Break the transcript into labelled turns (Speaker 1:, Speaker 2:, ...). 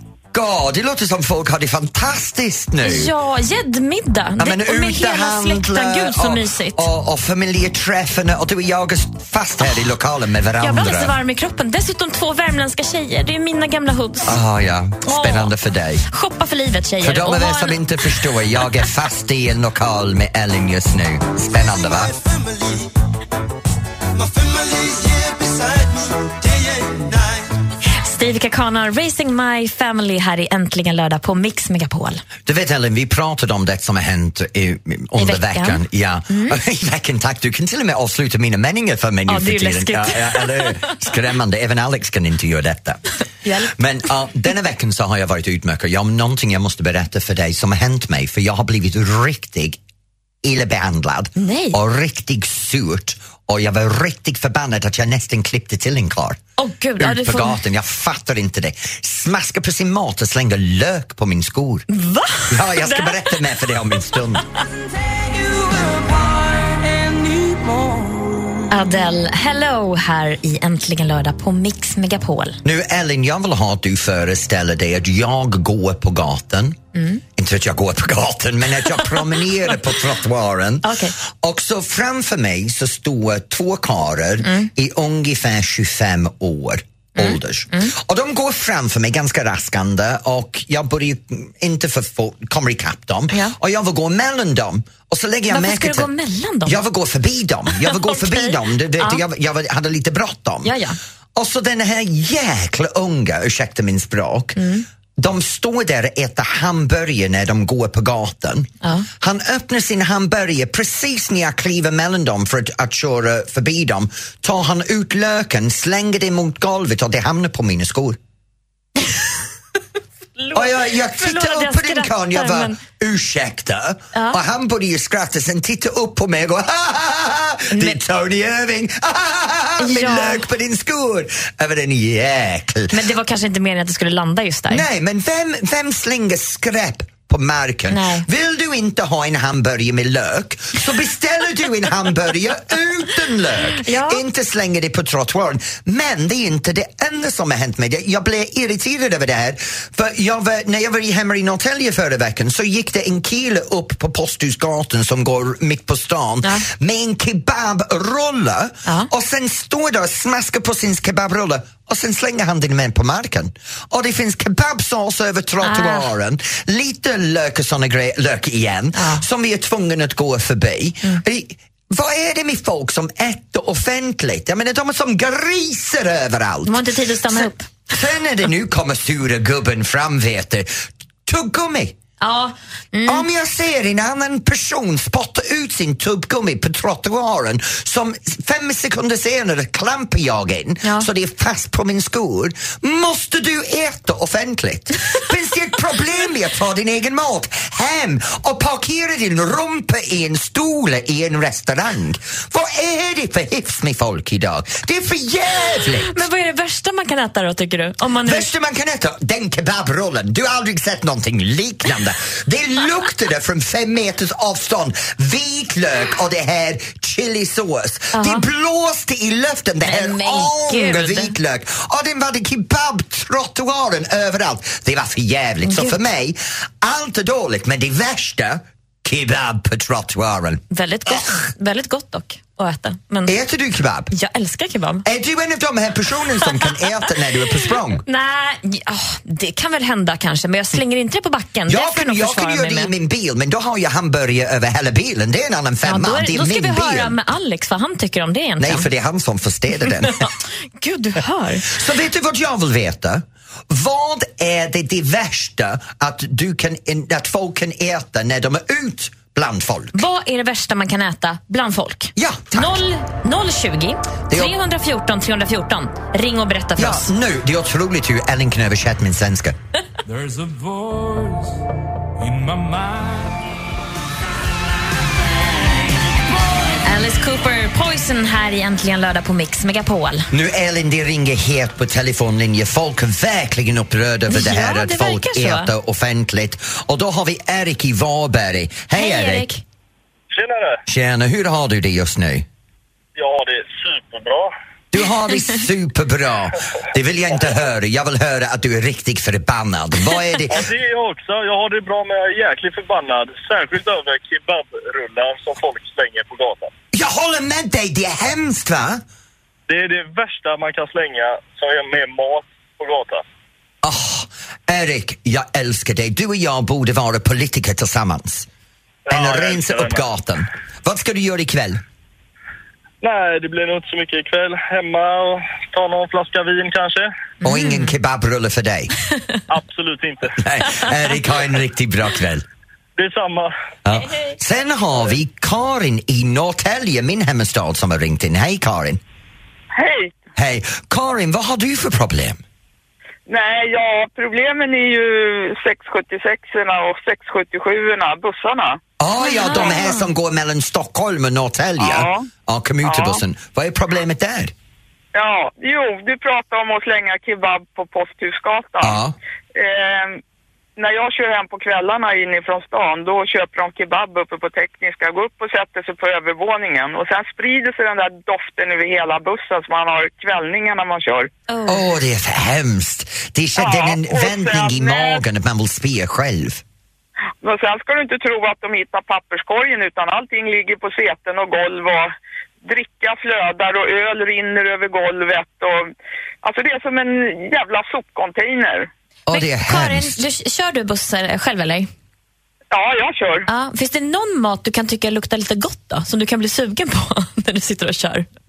Speaker 1: God, det låter som folk har det fantastiskt nu.
Speaker 2: Ja, gäddmiddag.
Speaker 1: Ja,
Speaker 2: Det-
Speaker 1: men
Speaker 2: och med
Speaker 1: ute
Speaker 2: hela släkten.
Speaker 1: handla
Speaker 2: Gud så
Speaker 1: och,
Speaker 2: mysigt.
Speaker 1: Och, och familjeträffarna och du och jag är fast här i lokalen med
Speaker 2: Jag blir alldeles
Speaker 1: varandra.
Speaker 2: varm i kroppen. Dessutom två värmländska tjejer. Det är mina gamla hoods.
Speaker 1: Ah, ja, spännande för dig.
Speaker 2: Shoppa för livet tjejer.
Speaker 1: För de
Speaker 2: Och
Speaker 1: av
Speaker 2: ha
Speaker 1: er
Speaker 2: en-
Speaker 1: som inte förstår, jag är fast i en lokal med Ellen just nu. Spännande va?
Speaker 2: Steve Kakana, Racing My Family här i Äntligen lördag på Mix Megapol.
Speaker 1: Du vet Ellen, vi pratade om det som har hänt i, under
Speaker 2: I veckan. Mm.
Speaker 1: veckan. Ja. I veckan, tack. Du kan till och med avsluta mina meningar för mig nu
Speaker 2: Ja,
Speaker 1: för
Speaker 2: det är ju
Speaker 1: tiden.
Speaker 2: läskigt.
Speaker 1: Ja, ja, eller hur? Skrämmande. Även Alex kan inte göra detta.
Speaker 2: Hjälp.
Speaker 1: Men ja, denna veckan så har jag varit utmärkt. Jag har någonting jag måste berätta för dig som har hänt mig för jag har blivit riktigt illa behandlad
Speaker 2: Nej.
Speaker 1: och riktigt surt och jag var riktigt förbannad att jag nästan klippte till en karl
Speaker 2: Åh gud, ja, du
Speaker 1: ut på
Speaker 2: får...
Speaker 1: gatan. Jag fattar inte det. Smaskade på sin mat och slängde lök på min skor. Va? Ja, jag ska berätta mer för dig om en stund.
Speaker 2: Adele, hello här i Äntligen lördag på Mix Megapol.
Speaker 1: Nu Ellen, jag vill ha att du föreställer dig att jag går på gatan.
Speaker 2: Mm.
Speaker 1: Inte att jag går på gatan, men att jag promenerar på trottoaren.
Speaker 2: Okej.
Speaker 1: Och så framför mig så står två karlar
Speaker 2: Mm.
Speaker 1: i ungefär 25 år ålders.
Speaker 2: Mm.
Speaker 1: Och de går framför mig ganska raskande och jag börjar inte för fort, kommer ikapp dem.
Speaker 2: Ja.
Speaker 1: Och jag vill gå mellan dem. Och så lägger jag
Speaker 2: Varför
Speaker 1: märke
Speaker 2: ska du
Speaker 1: till-
Speaker 2: gå mellan dem?
Speaker 1: Jag vill gå förbi dem. Jag vill gå
Speaker 2: Okej.
Speaker 1: förbi dem. Du vet,
Speaker 2: Ja.
Speaker 1: jag, jag hade lite bråttom.
Speaker 2: Ja, ja.
Speaker 1: Och så den här jäkla unga, ursäkta min språk, de står där och äter hamburgare när de går på gatan.
Speaker 2: Ja.
Speaker 1: Han öppnar sin hamburgare precis när jag kliver mellan dem för att, att köra förbi dem. Tar han ut löken, slänger det mot golvet och det hamnar på mina skor.
Speaker 2: Förlåt.
Speaker 1: Och jag, jag
Speaker 2: Förlåt att
Speaker 1: tittade upp
Speaker 2: jag
Speaker 1: på din karl jag
Speaker 2: skrattar,
Speaker 1: var
Speaker 2: men-
Speaker 1: ursäkta.
Speaker 2: Ja.
Speaker 1: Och han började ju skratta, sen tittade upp på mig och gå det är
Speaker 2: Men-
Speaker 1: Tony Irving, min
Speaker 2: Ja.
Speaker 1: lök på din skor. Jag var en jäkel.
Speaker 2: Men det var kanske inte meningen att det skulle landa just där.
Speaker 1: Nej, men vem, vem slänger skräp på marken?
Speaker 2: Nej.
Speaker 1: Vill du inte ha en hamburgare med lök så beställer du en hamburgare utan lök.
Speaker 2: Ja.
Speaker 1: Inte slänger det på trottoaren. Men det är inte det enda som har hänt mig. Det- Jag blev irriterad över det här. För jag var, när jag var i- hemma i Norrtälje förra veckan så gick det en kille upp på Posthusgatan som går mitt på stan
Speaker 2: Ja.
Speaker 1: med en kebabrulle
Speaker 2: Ja.
Speaker 1: och sen står där och smaskar på sin kebabrulle och sen slänger han den med på marken. Och det finns kebabsås över trottoaren, lite lök och såna grejer, lök igen,
Speaker 2: Ah. Mm.
Speaker 1: som vi är tvungna att gå förbi. I- Vad är det med folk som äter offentligt? Jag menar, de är som grisar överallt.
Speaker 2: De har inte tid att stanna upp.
Speaker 1: Sen när det nu kommer sura gubben fram, vet du, tuggummi.
Speaker 2: Ja, Mm.
Speaker 1: Om jag ser en annan person spotta ut sin tuggummi på trottoaren som fem sekunder senare klampar jag in
Speaker 2: Ja.
Speaker 1: så det är fast på min skor. Måste du äta offentligt? Finns det ett problem med att ta din egen mat hem och parkera din rumpa i en stol i en restaurang? Vad är det för hyfs med folk idag? Det är för jävligt!
Speaker 2: men vad är det värsta man kan äta då tycker du? Om man nu...
Speaker 1: Värsta man kan äta, den kebabrullen. Du har aldrig sett någonting liknande. Det luktade från fem meters avstånd vitlök och det här chilisås. Det blåste i luften, det här
Speaker 2: Men, men
Speaker 1: ångar
Speaker 2: gud.
Speaker 1: vitlök. Och den var det kebabtrottoaren överallt. Det var för jävligt. Så
Speaker 2: Gud.
Speaker 1: för mig, allt är dåligt men det värsta, kebab på trottoaren.
Speaker 2: Väldigt gott, väldigt gott dock att äta. Men
Speaker 1: Äter du kebab?
Speaker 2: jag älskar kebab.
Speaker 1: Är du en av de här personerna som kan äta när du är på språng?
Speaker 2: Nej, ja, det kan väl hända kanske, men jag slänger inte det på backen. det
Speaker 1: Jag
Speaker 2: får
Speaker 1: kan,
Speaker 2: nog
Speaker 1: jag
Speaker 2: försvara
Speaker 1: kan göra
Speaker 2: mig
Speaker 1: det i
Speaker 2: med.
Speaker 1: min bil, men då har jag hamburgare över hela bilen. Det är en annan
Speaker 2: Ja,
Speaker 1: femma.
Speaker 2: då, är,
Speaker 1: det är
Speaker 2: då ska
Speaker 1: min
Speaker 2: vi höra
Speaker 1: bil.
Speaker 2: med Alex vad han tycker om det egentligen.
Speaker 1: Nej, för det är han som förstädar den.
Speaker 2: Gud, du hör.
Speaker 1: Så vet du vad jag vill veta? Vad är det, det värsta att, du kan, att folk kan äta när de är ut bland folk?
Speaker 2: Vad är det värsta man kan äta bland folk?
Speaker 1: Ja, tack.
Speaker 2: 0, 020
Speaker 1: Det är-
Speaker 2: 314 314. Ring och berätta för
Speaker 1: Ja,
Speaker 2: oss.
Speaker 1: nu, det är otroligt hur Ellen kan översätta min svenska.
Speaker 3: There's a voice in my mind.
Speaker 2: Alice Cooper, Poison här i Äntligen lördag på Mix Megapol.
Speaker 1: Nu Elin, det ringer het på telefonlinjen. Folk är verkligen upprörda över det
Speaker 2: Ja,
Speaker 1: här att
Speaker 2: det
Speaker 1: folk
Speaker 2: verkar så.
Speaker 1: äter offentligt. Och då har vi Erik i Varberg. Hej, Erik!
Speaker 4: Tjenare!
Speaker 1: Tjena, hur har du det just nu?
Speaker 4: Jag har det superbra.
Speaker 1: Du har det superbra. Det vill jag inte höra. Jag vill höra att du är riktigt förbannad. Vad är det?
Speaker 4: Ja, det är jag också. Jag har det bra men jag är jäkligt förbannad. Särskilt över kebabrullar som folk slänger på gatan.
Speaker 1: Jag håller med dig, det är hemskt va?
Speaker 4: Det är det värsta man kan slänga som är med mat på gatan.
Speaker 1: Oh, Erik, jag älskar dig. Du och jag borde vara politiker tillsammans.
Speaker 4: Ja,
Speaker 1: Än
Speaker 4: jag
Speaker 1: att
Speaker 4: älskar
Speaker 1: rensa upp
Speaker 4: det med.
Speaker 1: gatan. Vad ska du göra ikväll?
Speaker 4: Nej, det blir nog inte så mycket ikväll. Hemma och ta någon flaska vin kanske?
Speaker 1: Och
Speaker 4: Mm.
Speaker 1: ingen kebabrulle för dig.
Speaker 4: Absolut inte.
Speaker 1: Nej, Erik, ha en riktigt bra kväll.
Speaker 4: Det är samma.
Speaker 1: Ja. Sen har vi Karin i Norrtälje, min hemstad, som har ringt in. Hej Karin!
Speaker 5: Hej!
Speaker 1: Hej! Karin, vad har du för problem?
Speaker 5: Nej, ja, problemen är ju 676orna och 677orna, bussarna.
Speaker 1: Ah, ja, de här som går mellan Stockholm och Norrtälje. Ja,
Speaker 5: Ja.
Speaker 1: commuterbussen. Vad är problemet där?
Speaker 5: Ja, jo, du pratade om att slänga kebab på Posthusgatan.
Speaker 1: Ja.
Speaker 5: Ehm, när jag kör hem på kvällarna inifrån stan, då köper de kebab uppe på Tekniska. Går upp och sätter sig på övervåningen och sen sprider sig den där doften över hela bussen så man har kvällningar när man kör.
Speaker 1: Åh,
Speaker 2: Oh.
Speaker 1: det är för hemskt. Det känns
Speaker 5: Mm. Ja,
Speaker 1: det är en
Speaker 5: och
Speaker 1: väntning i
Speaker 5: sen, eh,
Speaker 1: magen att man vill spy själv.
Speaker 5: Men sen ska du inte tro att de hittar papperskorgen utan allting ligger på säten och golv och dricka flödar och öl rinner över golvet och alltså det är som en jävla sopcontainer.
Speaker 1: Åh,
Speaker 2: Men
Speaker 1: det är
Speaker 2: Karin,
Speaker 1: hemskt.
Speaker 2: du, kör du bussar själv eller?
Speaker 5: Ja, jag kör.
Speaker 2: Ja. Finns det någon mat du kan tycka luktar lite gott då? Som du kan bli sugen på när du sitter och kör?